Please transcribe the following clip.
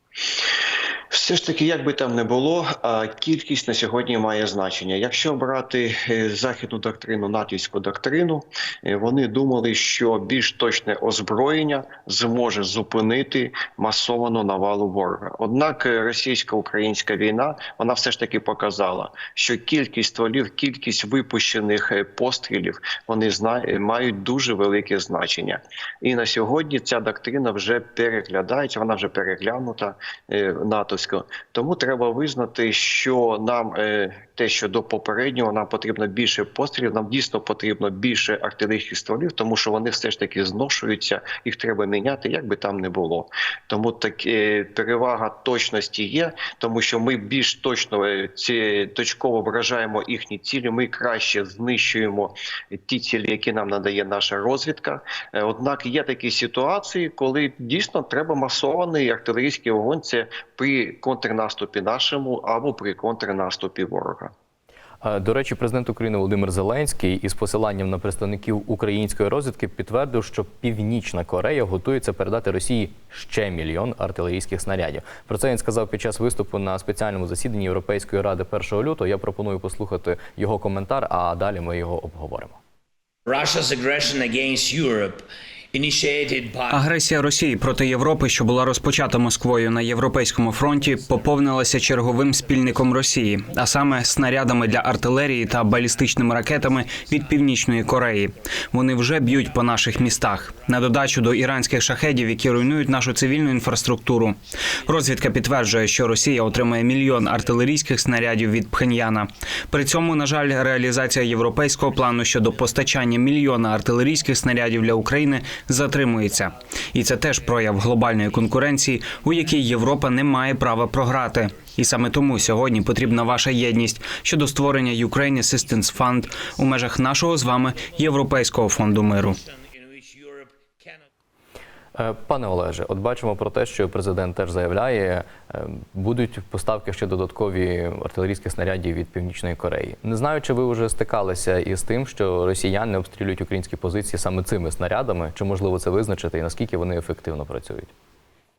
Все ж таки, як би там не було, кількість на сьогодні має значення. Якщо брати е, західну доктрину, натівську доктрину, е, вони думали, що більш точне озброєння зможе зупинити масовану навалу ворога. Однак е, російсько-українська війна вона все ж таки показала, що кількість стволів, кількість випущених пострілів, вони мають дуже велике значення. І на сьогодні ця доктрина вже переглядається, вона вже переглянута е, натовсько. Тому треба визнати, що нам е, те, що до попереднього нам потрібно більше пострілів, нам дійсно потрібно більше артилерійських стволів, тому що вони все ж таки зношуються, їх треба міняти, як би там не було. Тому так е, перевага точності є, тому що ми більш точно е, ці точково вражаємо їхні цілі. Ми краще знищуємо ті цілі, які нам надає наша розвідка. Е, Однак є такі ситуації, коли дійсно треба масований артилерійський вогонь. Це при контрнаступі нашому або при контрнаступі ворога. До речі, президент України Володимир Зеленський із посиланням на представників української розвідки підтвердив, що Північна Корея готується передати Росії ще мільйон артилерійських снарядів. Про це він сказав під час виступу на спеціальному засіданні Європейської ради 1 лютого. Я пропоную послухати його коментар, а далі ми його обговоримо. Russia's aggression against Europe Агресія Росії проти Європи, що була розпочата Москвою на європейському фронті, поповнилася черговим спільником Росії, а саме снарядами для артилерії та балістичними ракетами від північної Кореї. Вони вже б'ють по наших містах на додачу до іранських шахедів, які руйнують нашу цивільну інфраструктуру. Розвідка підтверджує, що Росія отримає мільйон артилерійських снарядів від Пхеньяна. При цьому, на жаль, реалізація європейського плану щодо постачання мільйона артилерійських снарядів для України затримується, і це теж прояв глобальної конкуренції, у якій Європа не має права програти. І саме тому сьогодні потрібна ваша єдність щодо створення Ukraine Assistance Fund у межах нашого з вами Європейського фонду миру. in which Europe cannot Е, Пане Олеже, от бачимо про те, що президент теж заявляє, е, будуть поставки ще додаткові артилерійських снарядів від Північної Кореї. Не знаю, чи ви вже стикалися із тим, що росіяни обстрілюють українські позиції саме цими снарядами, чи можливо це визначити, і наскільки вони ефективно працюють?